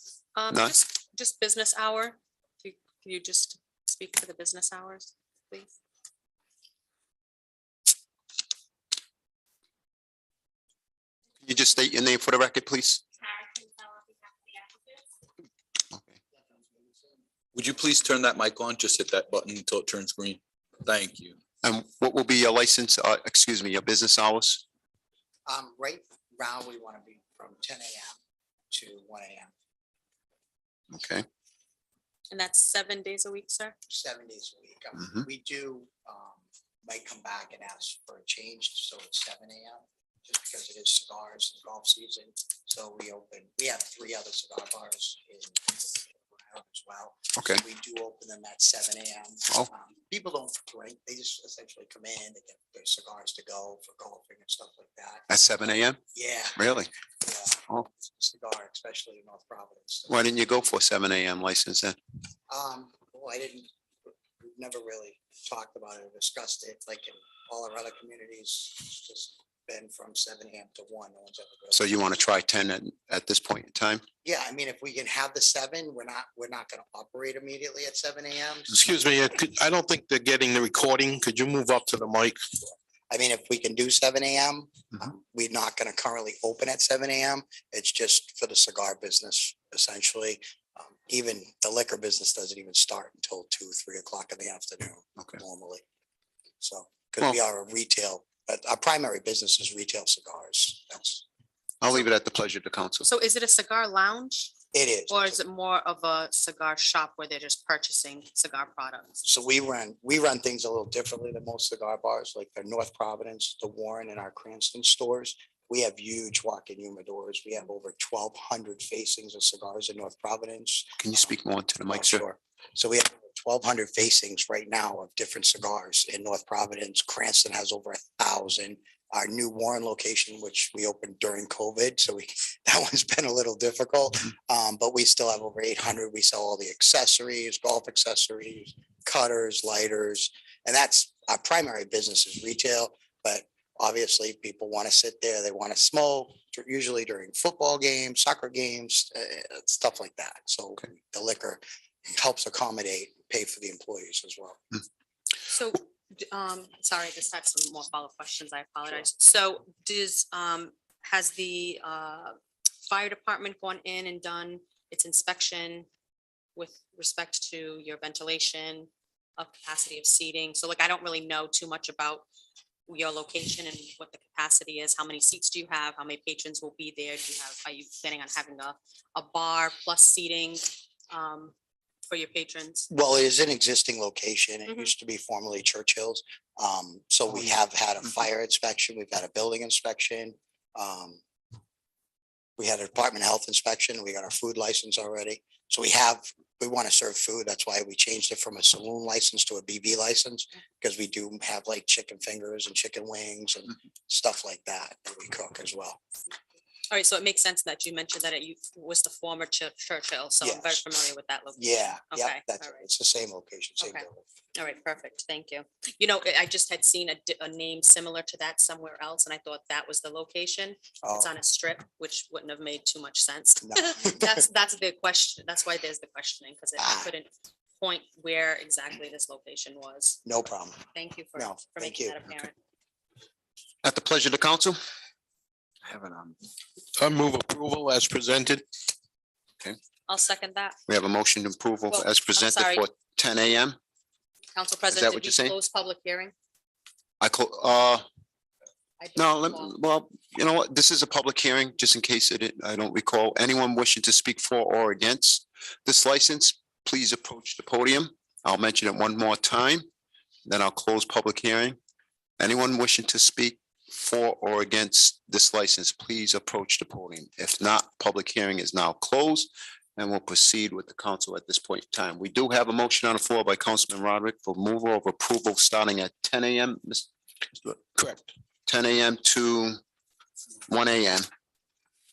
Um, None? just, just business hour. If you- Can you just speak to the business hours, please? Can you just state your name for the record, please? Okay. Would you please turn that mic on? Just hit that button until it turns green. Thank you. And what will be your license, uh, excuse me, your business hours? Um, right now, we want to be from ten AM to one AM, Okay, And that's seven days a week, sir? seven days a week. Um, Mhm. We do, um, might come back and ask for a change, so it's seven AM, just because it is cigars and golf season. So we open, we have three other cigar bars in Brown as well. okay, We do open them at seven AM. Oh. Um, People don't drink, they just essentially come in, they get their cigars to go for golfing and stuff like that. at seven AM, Yeah, really? yeah. Oh. Cigar, especially in North Providence. Why didn't you go for a seven AM license then? Um, well, I didn't, we've never really talked about it or discussed it, like in all our other communities, it's just been from seven AM to one. no one's ever really- So you want to try ten at, at this point in time? Yeah, I mean, if we can have the seven, we're not, we're not gonna operate immediately at seven AM. Excuse me, I could- I don't think they're getting the recording. Could you move up to the mic? I mean, if we can do seven AM, Mhm. um, we're not gonna currently open at seven AM. It's just for the cigar business essentially. Um, Even the liquor business doesn't even start until two, three o'clock in the afternoon Okay. normally. So, because we are a retail, but our primary business is retail cigars. That's, I'll leave it at the pleasure of the council. So is it a cigar lounge it is. or is it more of a cigar shop where they're just purchasing cigar products? So we run, we run things a little differently than most cigar bars, like the North Providence, the Warren and our Cranston stores. We have huge walk-in humidors. We have over twelve hundred facings of cigars in North Providence. Can you speak more into the mic, Oh, sir? sure. So we have twelve hundred facings right now of different cigars in North Providence. Cranston has over a thousand. Our new Warren location, which we opened during COVID, so we, that one's been a little difficult. Um, but we still have over eight hundred. We sell all the accessories, golf accessories, cutters, lighters. And that's our primary business is retail, but obviously people want to sit there, they want to smoke, dr- usually during football games, soccer games, uh, stuff like that. So Okay. the liquor helps accommodate, pay for the employees as well. So, d- um, sorry, I just had some more follow-up questions. I apologize. So does, um, has the, uh, fire department gone in and done its inspection with respect to your ventilation, of capacity of seating? So like, I don't really know too much about your location and what the capacity is. How many seats do you have? How many patrons will be there? Do you have, are you planning on having a, a bar plus seating, um, for your patrons? Well, it is an existing location. It Mhm. used to be formerly Churchill's. Um, so we Oh. have had a Mm-hmm. fire inspection, we've had a building inspection. Um, we had a department of health inspection, we got our food license already. So we have, we want to serve food. That's why we changed it from a saloon license to a BB license. Mm-hmm. Because we do have like chicken fingers and chicken wings and Mm-hmm. stuff like that that we cook as well. All right, so it makes sense that you mentioned that it you- was the former Chur- Churchill, so I'm very Yes. familiar with that location. Yeah, yeah, Okay, that's, all right. it's the same location, same Okay. building. All right, perfect, thank you. You know, I- I just had seen a, di- a name similar to that somewhere else, and I thought that was the location. It's Oh, on a strip, which wouldn't have made too much sense. No. That's, that's the question, that's why there's the questioning, because I Ah. couldn't point where exactly this location was. No problem. Thank you for, No, for thank making you. that apparent. At the pleasure of the council? um, I move approval as presented. I'll second that. We have a motion to approval Well, as presented sorry. for ten AM. Council President, what did you're we saying? close public hearing? I call, uh, I did no, let, call. well, you know what, this is a public hearing, just in case it, I don't recall anyone wishing to speak for or against this license, please approach the podium. I'll mention it one more time, then I'll close public hearing. Anyone wishing to speak for or against this license, please approach the podium. If not, public hearing is now closed and we'll proceed with the council at this point in time. We do have a motion on the floor by Councilman Roderick for removal of approval starting at ten AM. Mr. Correct. ten AM to one AM.